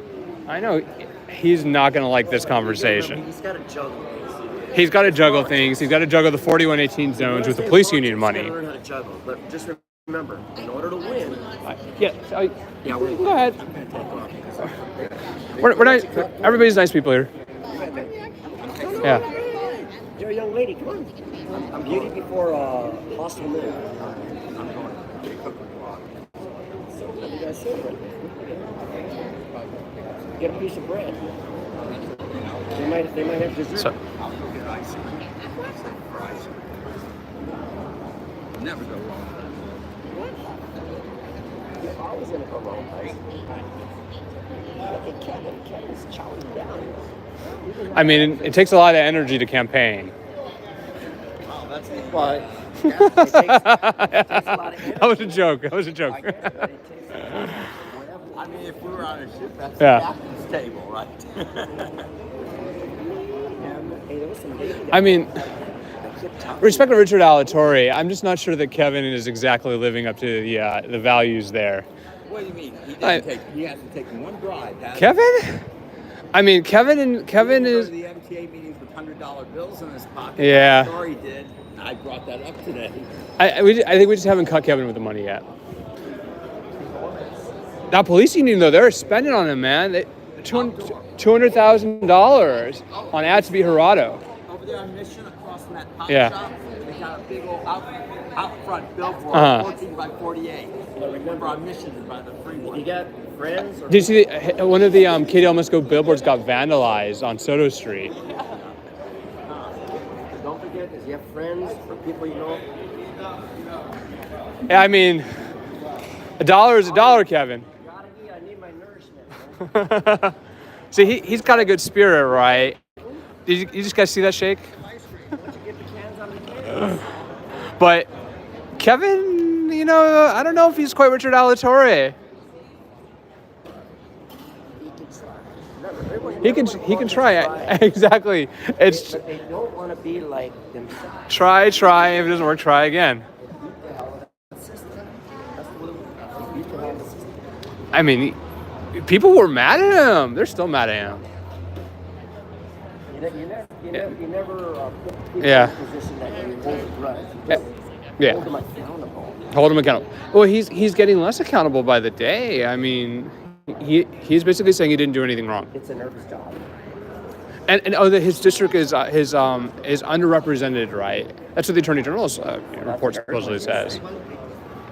I know he's not going to like this conversation. He's got to juggle. things. He's got to juggle things. He's got to juggle the 4118 zones with the police union He's money. gotta learn how to juggle, but just remember, in order to win, I- Yeah, I- yeah, we're. go ahead. I'm gonna take off because I'm- We're, we're nice. Everybody's nice people here. Yeah. You're a young lady, come on. I'm beauty before uh, hostile moon. You guys should have. Get a piece of bread. They might, they might have dessert. So, Never go wrong. You're always gonna go wrong, guys. Look at Kevin, Kevin's chowing down. I mean, it takes a lot of energy to campaign. But, it takes, it takes a lot of energy. That was a joke. That was a joke. But it takes a lot of whatever. I mean, if we were on a ship, that's Yeah. the captain's table, right? Hey, there was some lady that- I mean, I kept talking. respect to Richard Alatorre, I'm just not sure that Kevin is exactly living up to the, uh, the values there. What do you mean? He didn't I- take. He hasn't taken one bribe. has he? Kevin? I mean, Kevin and Kevin He didn't go is. to the MTA meetings with hundred dollar bills in his pocket. Yeah. Sorry, did. I brought that up today. I, I- we, ju- I think we just haven't cut Kevin with the money yet. That police union though, they're spending on him, man. They, two hundred thousand dollars on Atsby Hirado. Over there on Mission, across from that pop Yeah. shop, they got a big old out, out front billboard, Uh-huh. 14 by 48. I remember on Mission and by the freeway. You got friends or Did you see the, one of the um, Katie Elmasco billboards got vandalized on Soto Street? Don't forget, if you have friends or people you know, I mean, a dollar is a dollar, Kevin. gotta eat. I need my nourishment. See, he, he's got a good spirit, right? Did you, you just guys see that shake? Once you get the cans out of the can, But Kevin, you know, I don't know if he's quite Richard Alatorre. he can try. Remember, everyone- He can everyone he can wants to try it. exactly. It's But they don't want to be like themselves. try, try. If it doesn't work, try again. Beat the hell out of the system. That's the way we- we beat the hell out of the system. I mean, people were mad at him. They're still mad at him. You ne- you never, you never, you never uh, put people Yeah. in a position that you hold a grudge. You Yeah. just Yeah. Hold them accountable. Hold him accountable. Well, he's he's getting less accountable by the day. I mean, he he's basically saying he didn't do anything wrong. It's a nervous job. And, and oh, that his district is uh, his um is underrepresented, right? That's what the attorney general's uh, report supposedly says.